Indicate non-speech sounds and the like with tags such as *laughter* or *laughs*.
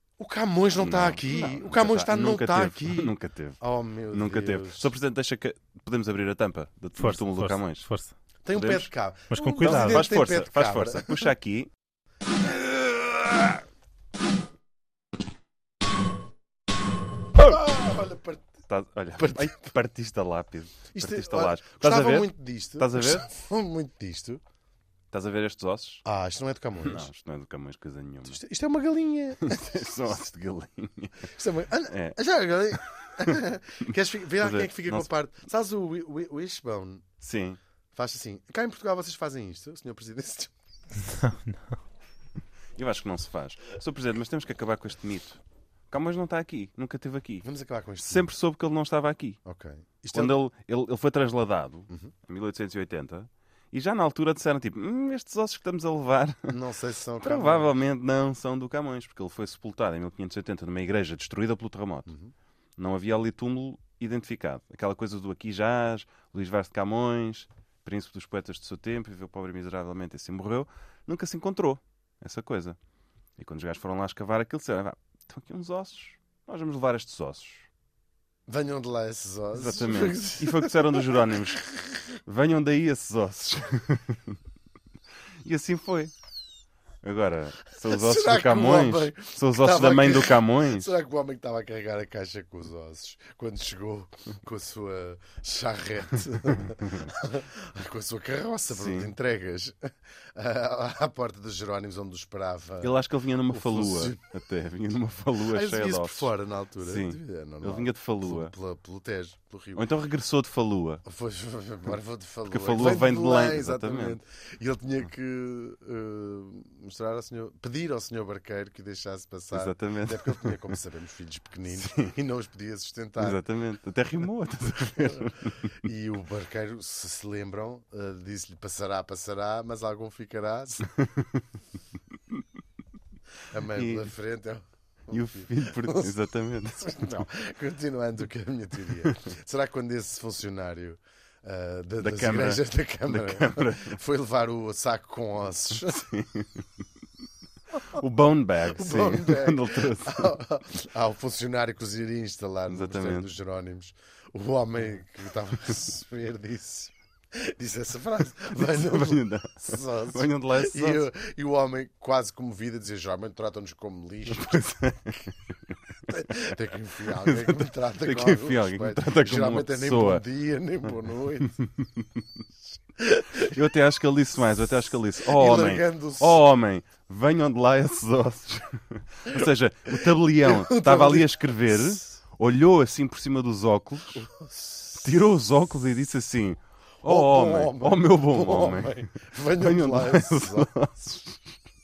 O Camões não está Não, aqui. não, o nunca Camões tá- está, não nunca está teve. aqui. *laughs* Nunca teve. Oh meu Nunca teve. Deus. Só Presidente, deixa que. Podemos abrir a tampa do do Força, túmulo do força, Camões. força. Tem um pé Podemos? de cabra. Mas com O cuidado. presidente Faz tem um força, pé de faz cabra. força. Puxa aqui. Ah, *laughs* olha, part- Tá- *laughs* olha, Parti- ai, partiste a lápide. isto é- partiste a olha, laje. Estás a Gostava ver? muito disto. Estás a ver? Gostava muito disto. Estás a ver estes ossos? Ah, isto não é de Camões. Não, isto não é do Camões, coisa nenhuma. Isto, é isto é uma *laughs* galinha. São ossos de galinha. Isto é uma... Olha, É. Já, a galinha. *laughs* Queres fi- ver lá Mas quem é, é que fica não com a se- parte? Sabes o wi- wi- Wishbone? Sim. Faz assim. Cá em Portugal vocês fazem isto, senhor presidente. *laughs* Eu acho que não se faz. Sr. Presidente, mas temos que acabar com este mito. Camões não está aqui, nunca esteve aqui. Vamos acabar com isto. Sempre soube que ele não estava aqui. Ok. Isto é Quando ele, ele, ele foi trasladado, em 1880, e já na altura disseram tipo: "Hum, estes ossos que estamos a levar *laughs* um, Não sei se são Camões. provavelmente não são do Camões, porque ele foi sepultado em 1580 numa igreja destruída pelo terremoto. Não havia ali túmulo identificado. Aquela coisa do aqui jaz, Luís Vaz de Camões, príncipe dos poetas do seu tempo, viveu pobre e miseravelmente e assim morreu. Nunca se encontrou essa coisa. E quando os gajos foram lá escavar aquilo, disseram: "Vá, estão aqui uns ossos, nós vamos levar estes ossos. Venham de lá esses ossos. Exatamente. *laughs* E foi o que disseram dos Jerónimos: venham daí esses ossos. E assim foi. Agora, são os ossos Será do que o Camões? homem São os ossos estava da mãe do aqui- Camões? Será que o homem que estava a carregar a caixa com os ossos, quando chegou com a sua charrete, *laughs* com a sua carroça para Sim. de entregas, à, à porta dos Jerónimos, onde o esperava. Ele acho que ele vinha numa O falua. Fúcio. Até, vinha numa falua Ah, ele cheia vinha-se de por ossos. fora na altura. Sim. É normal. Ele vinha de falua. Pelo, pela- pelo Tejo, pelo Rio. Ou *laughs* então regressou de falua. Foi, foi- agora vou de falua. Porque a falua vem de Belém, exatamente. E ele tinha que eh, mostrar ao senhor, pedir ao senhor barqueiro que o deixasse passar. Exatamente. Até porque ele tinha, como sabemos, *laughs* filhos pequeninos e não os podia sustentar. Exatamente. Até rimou. *laughs* estás a ver? E o barqueiro, se se lembram, eh, disse-lhe passará, passará, mas algum ficará. A mãe E- pela frente. *laughs* é um e o filho perdeu. Exatamente. Não, continuando com a minha teoria. Será que quando esse funcionário ah, da, Da das Câmara. igrejas da Câmara, Câmara. *laughs* foi levar o saco com ossos *laughs* O bone bag, O sim. bone bag. *laughs* Quando ele *laughs* trouxe. ao, ao funcionário cozinheirista lá no Exatamente. Mosteiro dos Jerónimos, o homem que estava a *laughs* receber disse, disse essa frase. Venham Venham de- esses ossos." Venham de lá esses E, ossos. o- e o homem, quase comovido, dizia: Geralmente tratam-nos como *laughs* lixo. é. Tem que enfiar alguém que me trata Tem com que algum enfiar alguém que me respeito. trata como Geralmente uma é nem pessoa. bom dia, nem boa noite. Eu até acho que ele disse mais, eu até acho que ele disse: E Oh homem, largando-se. oh homem, venham de lá esses ossos. *laughs* Ou seja, *laughs* o tabelião estava ali a escrever, olhou assim por cima dos óculos, tirou os óculos e disse assim: bom Oh, Tipo, homem, oh meu bom, homem, Venham de venham de lá lá esses esses ossos.